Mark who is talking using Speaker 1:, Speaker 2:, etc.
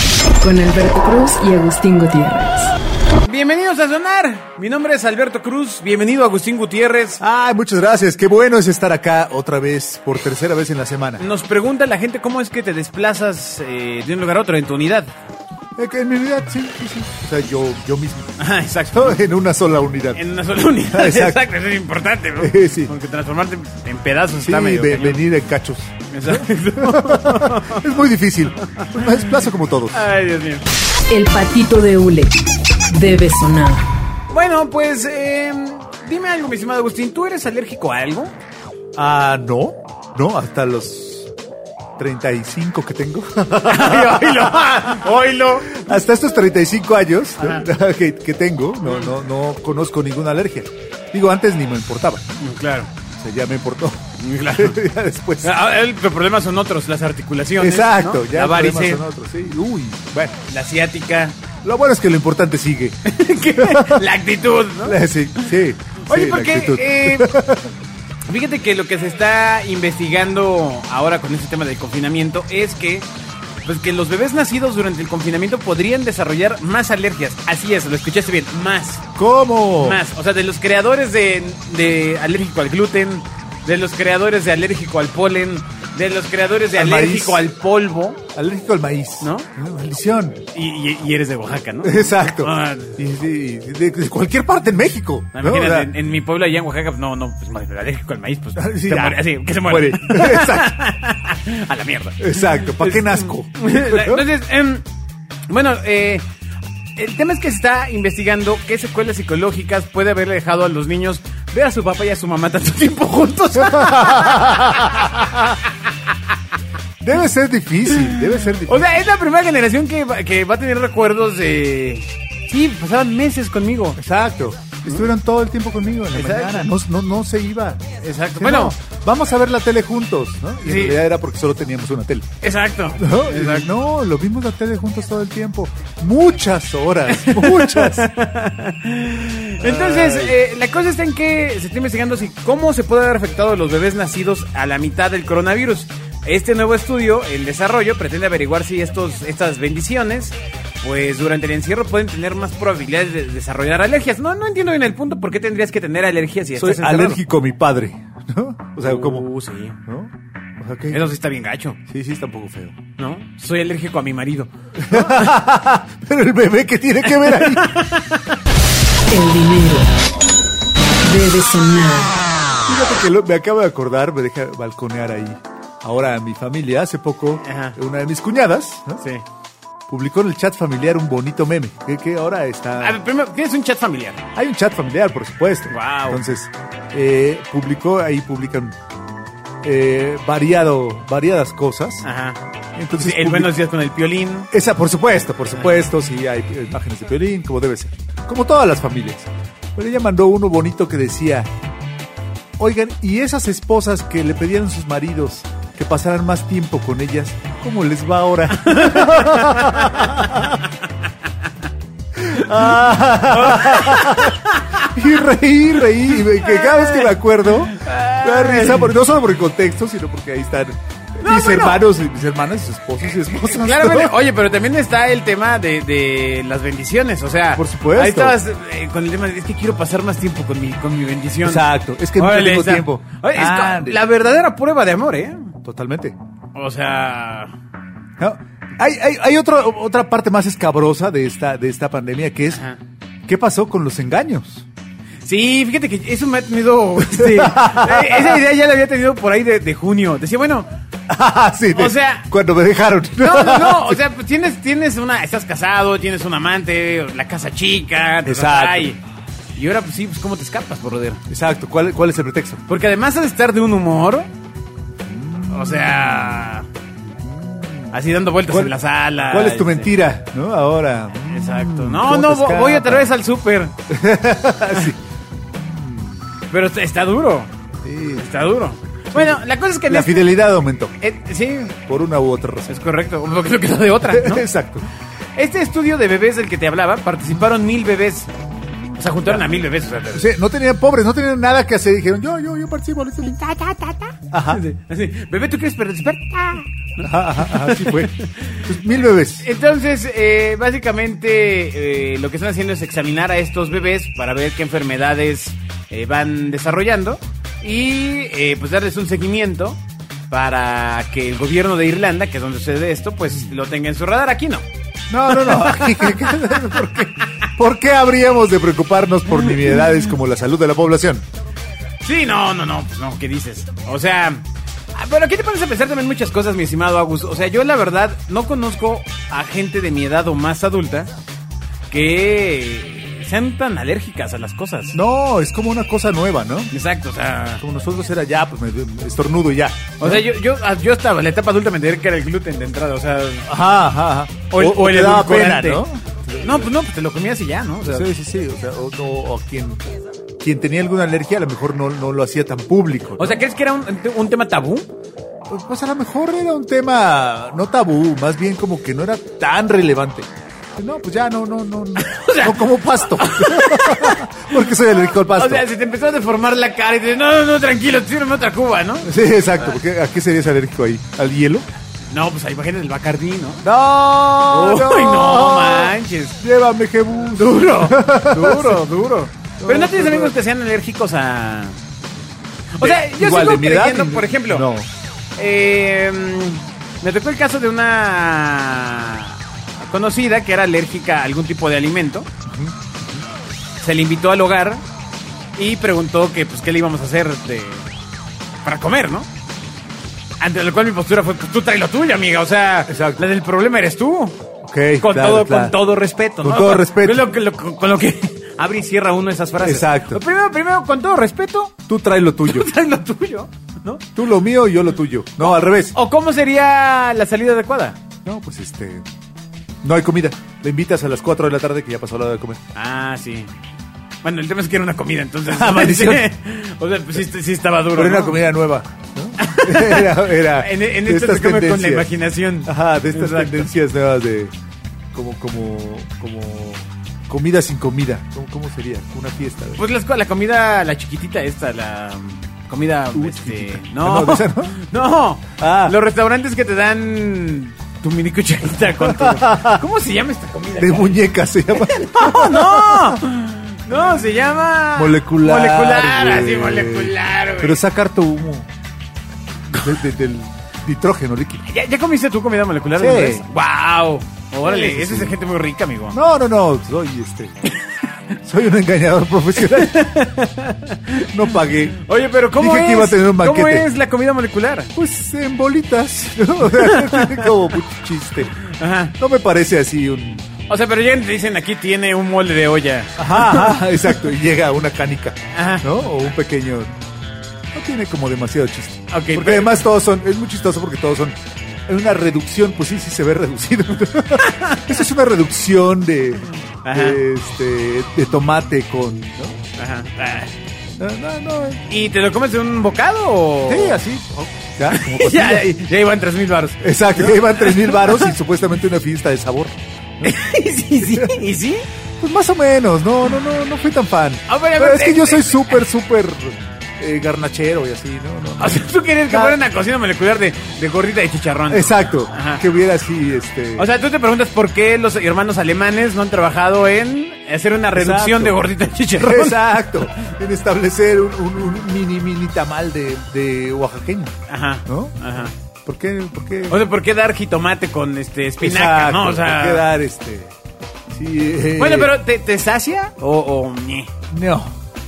Speaker 1: con Alberto Cruz y Agustín Gutiérrez.
Speaker 2: Bienvenidos a Sonar. Mi nombre es Alberto Cruz. Bienvenido Agustín Gutiérrez.
Speaker 3: Ay, muchas gracias. Qué bueno es estar acá otra vez, por tercera vez en la semana.
Speaker 2: Nos pregunta la gente cómo es que te desplazas eh, de un lugar a otro en tu unidad.
Speaker 3: Eh, que En mi unidad, sí, sí, sí. O sea, yo, yo mismo.
Speaker 2: Ajá, Ah, exacto.
Speaker 3: ¿no? En una sola unidad.
Speaker 2: En una sola unidad. Exacto,
Speaker 3: Exacto.
Speaker 2: eso es importante, ¿no?
Speaker 3: Eh, sí.
Speaker 2: Porque transformarte en pedazos
Speaker 3: Sí,
Speaker 2: está medio.
Speaker 3: ve-
Speaker 2: cañón.
Speaker 3: venir en cachos.
Speaker 2: Exacto.
Speaker 3: Es muy difícil. Me desplazo como todos.
Speaker 2: Ay, Dios mío.
Speaker 1: El patito de hule debe sonar.
Speaker 2: Bueno, pues eh, dime algo, mi estimado Agustín. ¿Tú eres alérgico a algo?
Speaker 3: Ah, no. No, hasta los 35 que tengo.
Speaker 2: oílo, oílo.
Speaker 3: Hasta estos 35 años ¿no? que, que tengo, no, no, no conozco ninguna alergia. Digo, antes ni me importaba.
Speaker 2: Mm, Claro.
Speaker 3: O sea, ya me importó.
Speaker 2: Claro.
Speaker 3: ya después.
Speaker 2: Ah, El problema son otros, las articulaciones.
Speaker 3: Exacto,
Speaker 2: ¿no?
Speaker 3: ya
Speaker 2: la
Speaker 3: el problema
Speaker 2: varice,
Speaker 3: son otros, sí. Uy, bueno.
Speaker 2: la ciática,
Speaker 3: Lo bueno es que lo importante sigue.
Speaker 2: la actitud, ¿no?
Speaker 3: Sí, sí.
Speaker 2: Oye,
Speaker 3: sí, la
Speaker 2: porque
Speaker 3: actitud.
Speaker 2: eh, fíjate que lo que se está investigando ahora con este tema del confinamiento es que pues que los bebés nacidos durante el confinamiento podrían desarrollar más alergias. Así es, lo escuchaste bien, más,
Speaker 3: ¿Cómo?
Speaker 2: más. O sea, de los creadores de, de alérgico al gluten, de los creadores de alérgico al polen, de los creadores de
Speaker 3: Al maíz.
Speaker 2: alérgico al polvo.
Speaker 3: Alérgico al maíz.
Speaker 2: ¿No?
Speaker 3: Ah, Maldición.
Speaker 2: Y, y- y eres de Oaxaca, ¿no?
Speaker 3: Exacto.
Speaker 2: Ah,
Speaker 3: Y, y- de, de cualquier parte en México.
Speaker 2: No,
Speaker 3: ¿no?
Speaker 2: imagínate,
Speaker 3: O sea, Ah,
Speaker 2: en, en mi pueblo allá en Oaxaca, pues, no, no, pues madre, alérgico al maíz, pues
Speaker 3: sí,
Speaker 2: se
Speaker 3: ya.
Speaker 2: muere, así, que se muere.
Speaker 3: Muere. Exacto.
Speaker 2: a la mierda.
Speaker 3: Exacto. ¿Para qué nazco?
Speaker 2: Entonces, em, bueno, eh, el tema es que se está investigando qué secuelas psicológicas puede haberle dejado a los niños ver a su papá y a su mamá tanto tiempo juntos.
Speaker 3: Debe ser difícil, debe ser difícil.
Speaker 2: O sea, es la primera generación que va, que va a tener recuerdos de... Sí, pasaban meses conmigo.
Speaker 3: Exacto. Estuvieron todo el tiempo conmigo en la
Speaker 2: Exacto.
Speaker 3: mañana. No, no, no se iba.
Speaker 2: Exacto.
Speaker 3: Bueno,
Speaker 2: Bueno,
Speaker 3: vamos a ver la tele juntos, ¿no? Y
Speaker 2: Sí.
Speaker 3: en realidad era porque solo teníamos una tele.
Speaker 2: exacto.
Speaker 3: ¿no? Y No, lo vimos la tele juntos todo el tiempo. Muchas horas, muchas.
Speaker 2: Entonces, eh, la cosa está en que se está investigando si cómo se puede haber afectado a los bebés nacidos a la mitad del coronavirus. Este nuevo estudio, el desarrollo, pretende averiguar si estos, estas bendiciones, pues durante el encierro pueden tener más probabilidades de desarrollar alergias. No, no entiendo bien el punto, ¿por qué tendrías que tener alergias si
Speaker 3: Soy
Speaker 2: estás encerrado?
Speaker 3: alérgico a mi padre, ¿no? O sea, como...
Speaker 2: Uh, sí.
Speaker 3: ¿No? O sea,
Speaker 2: Eso
Speaker 3: que...
Speaker 2: sí está bien gacho,
Speaker 3: Sí, sí, está un poco feo.
Speaker 2: ¿no? Soy alérgico a mi marido.
Speaker 3: Pero el bebé que tiene que ver ahí.
Speaker 1: El dinero debe sonar.
Speaker 3: Fíjate que lo- me acabo de acordar, me deja balconear ahí. Ahora, mi familia, hace poco,
Speaker 2: Ajá.
Speaker 3: una de mis cuñadas ¿no?
Speaker 2: Sí.
Speaker 3: publicó en el chat familiar un bonito meme. Que, que ahora está...
Speaker 2: A ver, primero, tienes un chat familiar.
Speaker 3: Hay un chat familiar, por supuesto.
Speaker 2: Guau.
Speaker 3: Entonces, eh, publicó, ahí publican eh, variado, variadas cosas.
Speaker 2: Ajá.
Speaker 3: Entonces,
Speaker 2: el
Speaker 3: public-
Speaker 2: buenos días con el piolín.
Speaker 3: Esa, por supuesto, por supuesto, sí hay imágenes de Piolín, como debe ser. Como todas las familias. Pero ella mandó uno bonito que decía, oigan, ¿y esas esposas que le pedían a sus maridos que pasaran más tiempo con ellas, cómo les va ahora? y reí, reí, y me- que cada vez que me acuerdo, me da risa, porque- no solo por el contexto, sino porque ahí están mis
Speaker 2: bueno.
Speaker 3: hermanos, y mis hermanas, y sus esposos y esposas. ¿no?
Speaker 2: Pues Claramente, oye, pero también está el tema de, de las bendiciones, o sea,
Speaker 3: Por supuesto.
Speaker 2: Ahí estabas eh, con el tema de, es que quiero pasar más tiempo con mi, con mi bendición.
Speaker 3: Exacto, es que no tengo
Speaker 2: está.
Speaker 3: tiempo.
Speaker 2: Oye, es
Speaker 3: Ah,
Speaker 2: co-
Speaker 3: de-
Speaker 2: la verdadera prueba de amor, ¿eh?
Speaker 3: Totalmente.
Speaker 2: O sea,
Speaker 3: No, Hay, hay, hay otro- otra parte más escabrosa de esta, de esta pandemia que es
Speaker 2: Ajá.
Speaker 3: ¿qué pasó con los engaños?
Speaker 2: sí, fíjate que eso me ha tenido, este, eh, esa idea ya la había tenido por ahí de, de junio. Decía, bueno,
Speaker 3: Sí, de-
Speaker 2: O sea-
Speaker 3: cuando me dejaron.
Speaker 2: no, no, no, o sea, pues tienes, tienes una, estás casado, tienes un amante, la casa chica, ta, ta, ta,
Speaker 3: Exacto.
Speaker 2: Y, y ahora, pues sí, pues cómo te escapas, brother.
Speaker 3: Exacto, ¿cuál, cuál es el pretexto?
Speaker 2: Porque además has de estar de un humor. O sea. Así dando vueltas
Speaker 3: ¿Cuál-
Speaker 2: en la sala.
Speaker 3: ¿Cuál es tu
Speaker 2: este,
Speaker 3: mentira? ¿No? Ahora.
Speaker 2: Exacto.
Speaker 3: Mm,
Speaker 2: No,
Speaker 3: ¿cómo
Speaker 2: no,
Speaker 3: te
Speaker 2: vo- voy otra
Speaker 3: escapas?
Speaker 2: vez al súper.
Speaker 3: Sí.
Speaker 2: Pero está, está duro.
Speaker 3: Sí.
Speaker 2: Está duro. Bueno, la cosa es que. en
Speaker 3: La
Speaker 2: este-
Speaker 3: fidelidad aumentó,
Speaker 2: eh, sí,
Speaker 3: por una u otra razón.
Speaker 2: es correcto. Porque no quedó de otra, ¿no?
Speaker 3: Exacto.
Speaker 2: Este estudio de bebés del que te hablaba, participaron mil bebés. O sea, juntaron a mil bebés. O sea,
Speaker 3: O sea, no tenían pobres, no tenían nada este que hacer. Dijeron, yo, yo, yo participo. listo.
Speaker 4: Ta ta ta ta.
Speaker 3: Ajá.
Speaker 2: así, Bebé, ¿tú quieres participar?
Speaker 3: Ajá, ajá, así fue. Pues, mil bebés.
Speaker 2: Entonces, eh, básicamente eh, lo que están haciendo es examinar a estos bebés para ver qué enfermedades eh, van desarrollando y eh, pues darles un seguimiento para que el gobierno de Irlanda, que es donde sucede esto, pues lo tenga en su radar. Aquí no.
Speaker 3: No, no, no. ¿Por qué, por qué habríamos de preocuparnos por nimiedades como la salud de la población?
Speaker 2: Sí, no, no, no, pues, no, ¿qué dices? O sea, ah, pero aquí te pones a pensar también muchas cosas, mi estimado Agus. O sea, yo la verdad no conozco a gente de mi edad o más adulta que sean tan alérgicas a las cosas.
Speaker 3: No, es como una cosa nueva, ¿no?
Speaker 2: Exacto, o sea...
Speaker 3: Como nosotros era ya, pues me estornudo y ya.
Speaker 2: O sea, yo, yo, ah, yo estaba en la etapa adulta me enteré que era el gluten de entrada, o sea...
Speaker 3: Ajá, ajá, ajá.
Speaker 2: O el, o el
Speaker 3: te daba pena,
Speaker 2: edulcorante.
Speaker 3: ¿no?
Speaker 2: No, pues no, pues te lo comías y ya, ¿no? O sea,
Speaker 3: Sí, sí, sí. O sea, o, o- o quien, quien tenía alguna alergia a lo mejor no, no lo hacía tan público. ¿no?
Speaker 2: o sea, ¿crees que era un, un tema tabú?
Speaker 3: Pues a lo mejor era un tema no tabú, más bien como que no era tan relevante. No, pues ya no, no, no, no,
Speaker 2: sea-
Speaker 3: no como pasto. Porque soy alérgico al pasto.
Speaker 2: O sea, se te empezó a deformar la cara y te dices, no, no, no, tranquilo, sírveme otra cuba, ¿no?
Speaker 3: Sí, exacto. Porque ¿A qué serías alérgico ahí? ¿Al hielo?
Speaker 2: No, pues ahí imagínate el Bacardí, ¿no?
Speaker 3: No,
Speaker 2: Uy, no manches.
Speaker 3: Llévame, Jebus. Duro, duro, duro.
Speaker 2: Pero no tienes amigos que sean alérgicos a... O
Speaker 3: De-
Speaker 2: sea, yo
Speaker 3: igual, de
Speaker 2: sigo
Speaker 3: mi edad,
Speaker 2: creyendo,
Speaker 3: ni-
Speaker 2: por ejemplo...
Speaker 3: no.
Speaker 2: eh, mm, me tocó el caso de una conocida que era alérgica a algún tipo de alimento. Se le invitó al hogar y preguntó que, pues, qué le íbamos a hacer de- para comer, ¿no? Ante lo cual mi postura fue, pues, tú trae lo tuyo, amiga. O sea,
Speaker 3: Exacto.
Speaker 2: la del problema eres tú.
Speaker 3: Ok,
Speaker 2: Con,
Speaker 3: claro,
Speaker 2: todo,
Speaker 3: claro.
Speaker 2: con todo respeto,
Speaker 3: Con
Speaker 2: ¿no?
Speaker 3: todo respeto.
Speaker 2: Con lo, que- lo- con lo que abre y cierra uno esas frases.
Speaker 3: Exacto.
Speaker 2: Primero, primero, con todo respeto,
Speaker 3: Tú traes lo tuyo.
Speaker 2: trae lo tuyo, ¿no?
Speaker 3: Tú lo mío y yo lo tuyo. No, al revés.
Speaker 2: ¿O cómo sería la salida adecuada?
Speaker 3: No, pues este. No hay comida. Le invitas a las 4 de la tarde que ya pasó la hora de comer.
Speaker 2: Ah, sí. Bueno, el tema es que era una comida, entonces.
Speaker 3: Ah, maldición.
Speaker 2: o sea, pues sí, sí estaba duro.
Speaker 3: Pero
Speaker 2: ¿no?
Speaker 3: era una comida nueva. ¿no? Era, era
Speaker 2: En, e, en
Speaker 3: de
Speaker 2: esto
Speaker 3: estas
Speaker 2: se come con la
Speaker 3: tendencias.
Speaker 2: imaginación.
Speaker 3: Ajá, de estas
Speaker 2: Exacto.
Speaker 3: tendencias nuevas de. Como, como, como. Comida sin comida. ¿Cómo, cómo sería? Una fiesta.
Speaker 2: Pues las co- la, comida, la chiquitita esta, la mm, comida,
Speaker 3: Uh,
Speaker 2: este,
Speaker 3: chiquitita.
Speaker 2: no,
Speaker 3: No, de esa no.
Speaker 2: no,
Speaker 3: Ah.
Speaker 2: los restaurantes que te dan tu mini cucharita con tu, ¿cómo se llama esta comida?
Speaker 3: De muñecas se llama.
Speaker 2: no, no, no, se llama
Speaker 3: molecular.
Speaker 2: molecular, así
Speaker 3: güey.
Speaker 2: molecular, güey.
Speaker 3: Pero sacar tu humo. de- de- del nitrógeno líquido.
Speaker 2: ¿Ya, ya comiste tu comida molecular?
Speaker 3: Sí.
Speaker 2: Wow, órale,
Speaker 3: Sí, sí,
Speaker 2: eso es
Speaker 3: sí.
Speaker 2: de gente muy rica, amigo.
Speaker 3: No, no, no, soy este. Soy un engañador profesional. No pagué.
Speaker 2: Oye, pero ¿cómo
Speaker 3: Dije
Speaker 2: es?
Speaker 3: que iba a tener un
Speaker 2: ¿Cómo
Speaker 3: banquete.
Speaker 2: es la comida molecular?
Speaker 3: Pues en bolitas. ¿no? O sea, tiene como mucho chiste.
Speaker 2: Ajá.
Speaker 3: No me parece así un.
Speaker 2: O sea, pero llegan y te dicen, aquí tiene un mole de olla.
Speaker 3: Ajá, ajá, exacto. Y llega una canica.
Speaker 2: Ajá.
Speaker 3: ¿No? O un pequeño. No tiene como demasiado chiste.
Speaker 2: Ok,
Speaker 3: porque
Speaker 2: pero-
Speaker 3: además todos son. Es muy chistoso porque todos son. Es una reducción, pues sí, sí se ve reducido. Esa es una reducción de.
Speaker 2: Ajá.
Speaker 3: de, este, de tomate con. ¿no?
Speaker 2: Ajá. Ah.
Speaker 3: No, no, no.
Speaker 2: ¿Y te lo comes de un bocado o...?
Speaker 3: Sí, así. oh, Ya, como
Speaker 2: ya,
Speaker 3: pastillas.
Speaker 2: ya iban 3.000 baros.
Speaker 3: Exacto, ya iban 3.000 varos y supuestamente una fiesta de sabor.
Speaker 2: ¿Y sí, sí? ¿Y sí?
Speaker 3: Pues más o menos, no, no, no, no fui tan fan.
Speaker 2: Ah, pero,
Speaker 3: Pero es
Speaker 2: eh,
Speaker 3: que
Speaker 2: eh,
Speaker 3: yo soy súper, súper eh, garnachero y así, ¿no? no, no.
Speaker 2: O sea, tú querías que
Speaker 3: Ah.
Speaker 2: fuera una cocina molecular de, de gordita de chicharrón.
Speaker 3: Exacto,
Speaker 2: Ah, Ajá.
Speaker 3: que hubiera así, este...
Speaker 2: O sea, tú te preguntas por qué los hermanos alemanes no han trabajado en hacer una reducción
Speaker 3: Exacto.
Speaker 2: de gordita de chicharrón.
Speaker 3: Exacto, en establecer un, un- un mini, mini tamal de, de oaxaqueño,
Speaker 2: Ajá.
Speaker 3: ¿no?
Speaker 2: Ajá.
Speaker 3: ¿Por qué? ¿Por qué?
Speaker 2: Ah. O sea, ¿por qué dar jitomate con este espinaca,
Speaker 3: Exacto,
Speaker 2: no? O sea,
Speaker 3: ¿por qué dar este...? Sí, eh,
Speaker 2: Bueno, pero ¿te, te sacia o, o ñe?
Speaker 3: No.